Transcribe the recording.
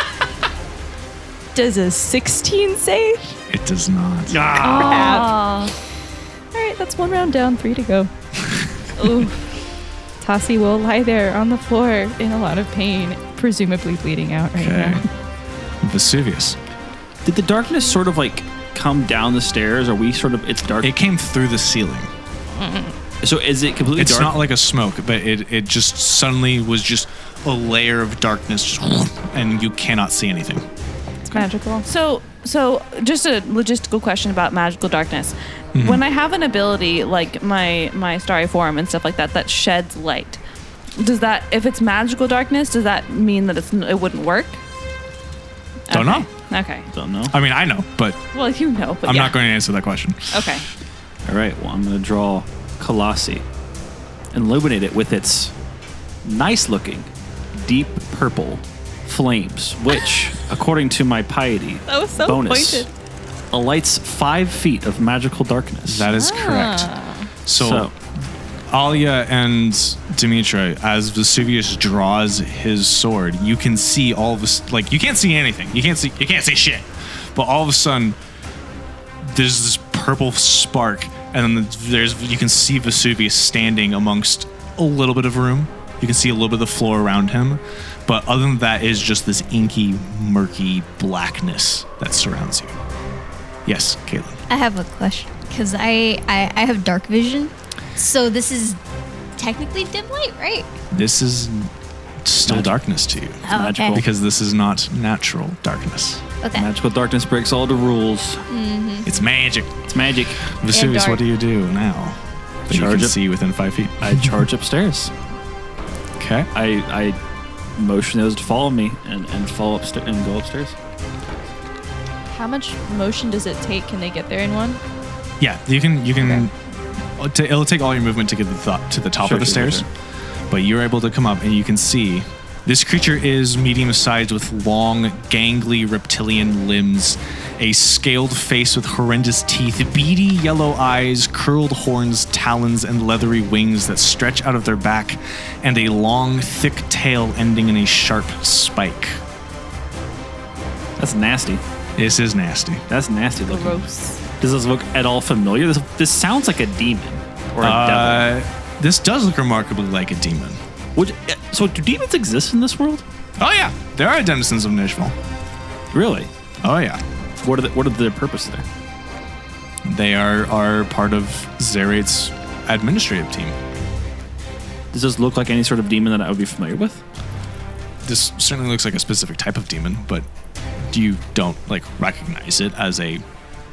Does a 16 save? It does not. All right, that's one round down, three to go. Ooh. Tassie will lie there on the floor in a lot of pain, presumably bleeding out right Okay. now. Vesuvius. Did the darkness sort of like come down the stairs? Are we sort of? It's dark. It came through the ceiling. so is it completely It's dark? not like a smoke, but it, it just suddenly was just a layer of darkness, and you cannot see anything. It's magical. So, so just a logistical question about magical darkness. Mm-hmm. When I have an ability like my my starry form and stuff like that that sheds light, does that if it's magical darkness, does that mean that it's n- it wouldn't work? Don't Okay. know. Okay. Don't know. I mean, I know, but Well, you know, but I'm yeah. not going to answer that question. Okay. All right. Well, I'm going to draw Colossi and illuminate it with its nice-looking, deep purple flames, which, according to my piety That was so bonus, pointed. alights five feet of magical darkness. That is Ah. correct. So, Alia and Demetra, as Vesuvius draws his sword, you can see all of this. Like you can't see anything. You can't see. You can't see shit. But all of a sudden, there's this purple spark, and then there's you can see Vesuvius standing amongst a little bit of room. You can see a little bit of the floor around him, but other than that is just this inky, murky blackness that surrounds you. Yes, Caitlin. I have a question because I, I I have dark vision, so this is technically dim light, right? This is still darkness to you. Oh, magical. Okay. because this is not natural darkness. okay. Magical darkness breaks all the rules. It's magic. It's magic. Vesuvius, what do you do now? That you Charge can it. see within five feet. I charge upstairs. Okay. I I motion those to follow me and, and follow upstairs and go upstairs. How much motion does it take? Can they get there in one? Yeah, you can. You can. uh, ta- It'll take all your movement to get the th- to the top Sure, of the sure, sure, stairs, but you're able to come up and you can see. This creature is medium sized with long, gangly reptilian limbs, a scaled face with horrendous teeth, beady yellow eyes, curled horns, talons, and leathery wings that stretch out of their back, and a long, thick tail ending in a sharp spike. That's nasty. This is nasty. That's nasty looking. Does this look at all familiar? This this sounds like a demon or a devil. Uh, this does look remarkably like a demon. Would, eh, so do demons exist in this world? Oh, yeah, there are denizens of Nishmal. Really? Oh, yeah. What are the, what are their purpose there? They are are part of Zerate's administrative team. Does this look like any sort of demon that I would be familiar with? This certainly looks like a specific type of demon, but you don't like recognize it as a